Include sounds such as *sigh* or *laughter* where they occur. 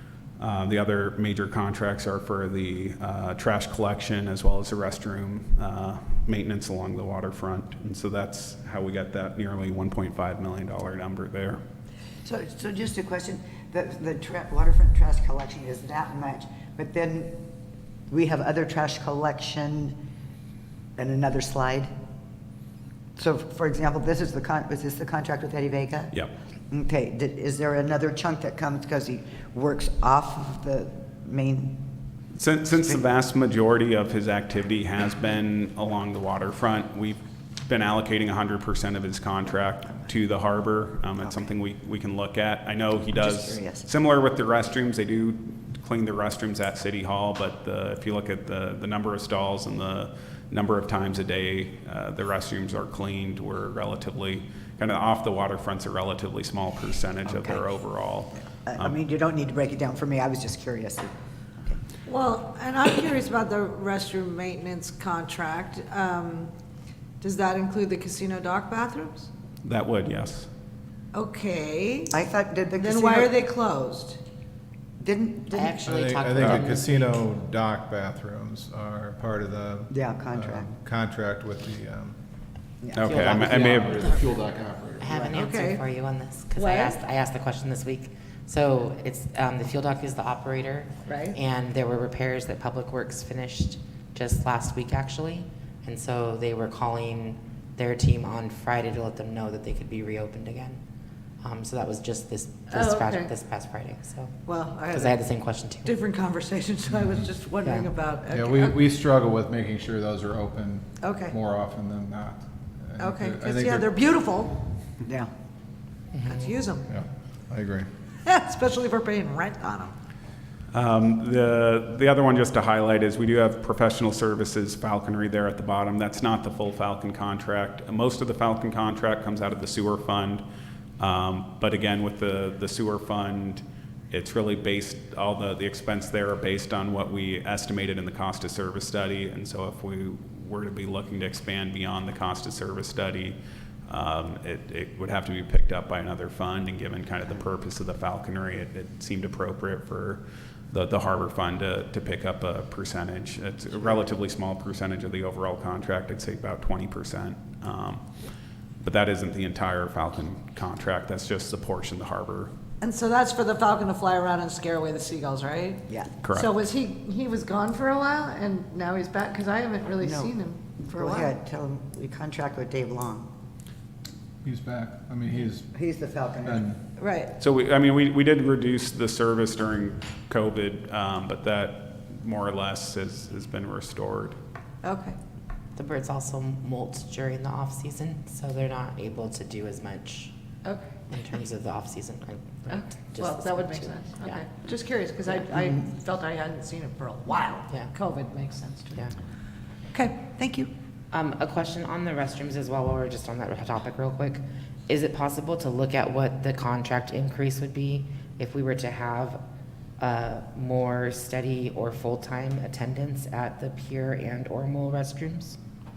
Uh, The other major contracts are for the uh, trash collection as well as the restroom uh, maintenance along the waterfront. And so that's how we got that nearly $1.5 million number there. So, so just a question, the, the tra- waterfront trash collection is that much, but then we have other trash collection and another slide? So for example, this is the con, was this the contract with Eddie Vega? Yep. Okay, did, is there another chunk that comes because he works off of the main? Since, since the vast majority of his activity has been along the waterfront, we've been allocating 100% of his contract to the harbor. Um, It's something we, we can look at. I know he just does, curious. similar with the restrooms, they do clean the restrooms at City Hall, but the, if you look at the, the number of stalls and the number of times a day uh, the restrooms are cleaned, we're relatively, kind of off the waterfront's a relatively small percentage of their Okay. overall. I, I mean, you don't need to break it down for me, I was just curious. Well, and I'm curious about the restroom maintenance contract. Um, Does that include the casino dock bathrooms? That would, yes. Okay, I thought, did the casino? then why are they closed? Didn't, I didn't, actually I think- talked I about think that. the casino dock bathrooms are part of the. Yeah, contract. um, Contract with the, um, Okay, I may- I may have, The fuel dock operator. I have an answer Okay. for you on this, because I What? asked, I asked the question this week. So it's, um, the fuel dock is the operator. Right. And there were repairs that Public Works finished just last week, actually. And so they were calling their team on Friday to let them know that they could be reopened again. Um, so that was just this, this Oh, Friday, okay. this past Friday, so. Well, I Because I had had the a same question too. different conversation, *laughs* so I was just wondering Yeah. about. yeah, okay, we, okay. we struggle with making sure those are open. Okay. More often than not. I think Okay, that- I because, think yeah, they're that- beautiful. yeah, Mm-hmm. Let's use them, Yeah, I agree. *laughs* especially if we're paying rent on them. Um, The, the other one just to highlight is we do have professional services falconry there at the bottom. That's not the full Falcon contract. Most of the Falcon contract comes out of the sewer fund. Um, But again, with the, the sewer fund, it's really based, all the, the expense there are based on what we estimated in the cost of service study. And so if we were to be looking to expand beyond the cost of service study, um, It it would have to be picked up by another fund, and given kind of the purpose of the falconry, it it seemed appropriate for the the harbor fund to to pick up a percentage. It's a relatively small percentage of the overall contract, I'd say about 20%. Um, But that isn't the entire Falcon contract, that's just the portion the harbor. And so that's for the falcon to fly around and scare away the seagulls, right? yeah. Correct. So was he, he was gone for a while and now he's back? Because I haven't really No. seen him for a Go while. ahead, tell him, we contract with Dave Long. He's back. I mean, he's He's the Falconer. been, Right. So, we- I mean, we we did reduce the service during COVID, um, but that more or less has has been restored. Okay. The birds also molt during the off-season, so they're not able to do as much Okay. in terms of the off-season. I Okay. learned just Oh, Well, this that would week, make too. sense. Yeah. Mm-hmm. Okay. Just curious, because I, I felt I hadn't seen it for a while. Yeah. COVID makes sense to me. Yeah. Okay, thank you. Um, a question on the restrooms as well, while we're just on that topic real quick. Is it possible to look at what the contract increase would be if we were to have, uh, more steady or full-time attendance at the pier and or mole restrooms?